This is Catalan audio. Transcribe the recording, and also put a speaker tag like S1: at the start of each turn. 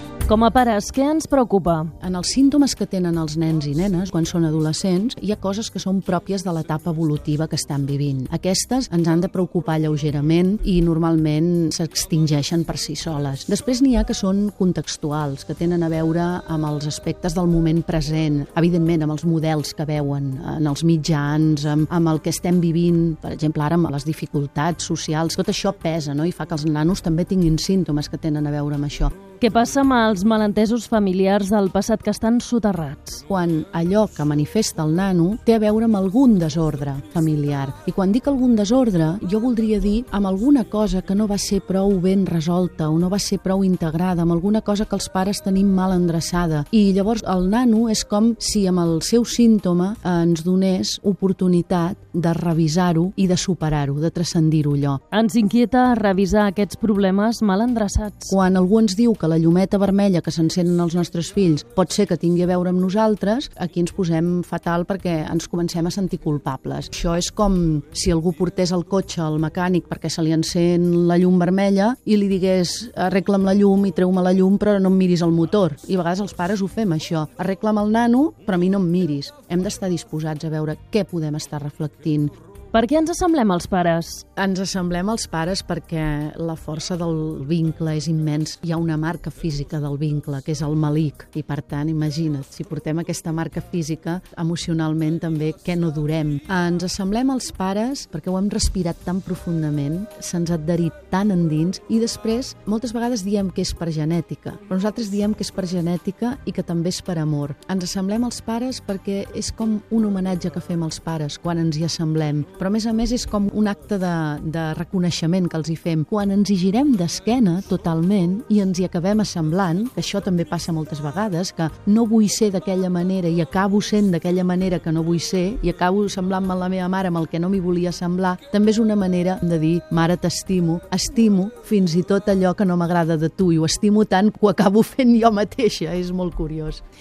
S1: Com a pares, què ens preocupa?
S2: En els símptomes que tenen els nens i nenes quan són adolescents, hi ha coses que són pròpies de l'etapa evolutiva que estan vivint. Aquestes ens han de preocupar lleugerament i normalment s'extingeixen per si soles. Després n'hi ha que són contextuals, que tenen a veure amb els aspectes del moment present, evidentment amb els models que veuen en els mitjans, amb, amb el que estem vivint, per exemple, ara amb les dificultats socials, tot això pesa no? i fa que els nanos també tinguin símptomes que tenen a veure amb això.
S1: Què passa amb els malentesos familiars del passat que estan soterrats?
S2: Quan allò que manifesta el nano té a veure amb algun desordre familiar. I quan dic algun desordre, jo voldria dir amb alguna cosa que no va ser prou ben resolta o no va ser prou integrada, amb alguna cosa que els pares tenim mal endreçada. I llavors el nano és com si amb el seu símptoma ens donés oportunitat de revisar-ho i de superar-ho, de transcendir-ho allò.
S1: Ens inquieta revisar aquests problemes mal endreçats.
S2: Quan algú ens diu que la llumeta vermella que s'encenen els nostres fills pot ser que tingui a veure amb nosaltres, aquí ens posem fatal perquè ens comencem a sentir culpables. Això és com si algú portés el cotxe al mecànic perquè se li encén la llum vermella i li digués arregla'm la llum i treu-me la llum però no em miris el motor. I a vegades els pares ho fem, això. Arregla'm el nano però a mi no em miris. Hem d'estar disposats a veure què podem estar reflectint
S1: per què ens assemblem als pares?
S2: Ens assemblem als pares perquè la força del vincle és immens. Hi ha una marca física del vincle, que és el malic. I per tant, imagina't, si portem aquesta marca física, emocionalment també, què no durem? Ens assemblem als pares perquè ho hem respirat tan profundament, se'ns ha adherit tan endins, i després, moltes vegades diem que és per genètica, però nosaltres diem que és per genètica i que també és per amor. Ens assemblem als pares perquè és com un homenatge que fem als pares quan ens hi assemblem però a més a més és com un acte de, de reconeixement que els hi fem. Quan ens hi girem d'esquena totalment i ens hi acabem assemblant, que això també passa moltes vegades, que no vull ser d'aquella manera i acabo sent d'aquella manera que no vull ser i acabo semblant-me la meva mare amb el que no m'hi volia semblar, també és una manera de dir, mare, t'estimo, estimo fins i tot allò que no m'agrada de tu i ho estimo tant que ho acabo fent jo mateixa, és molt curiós.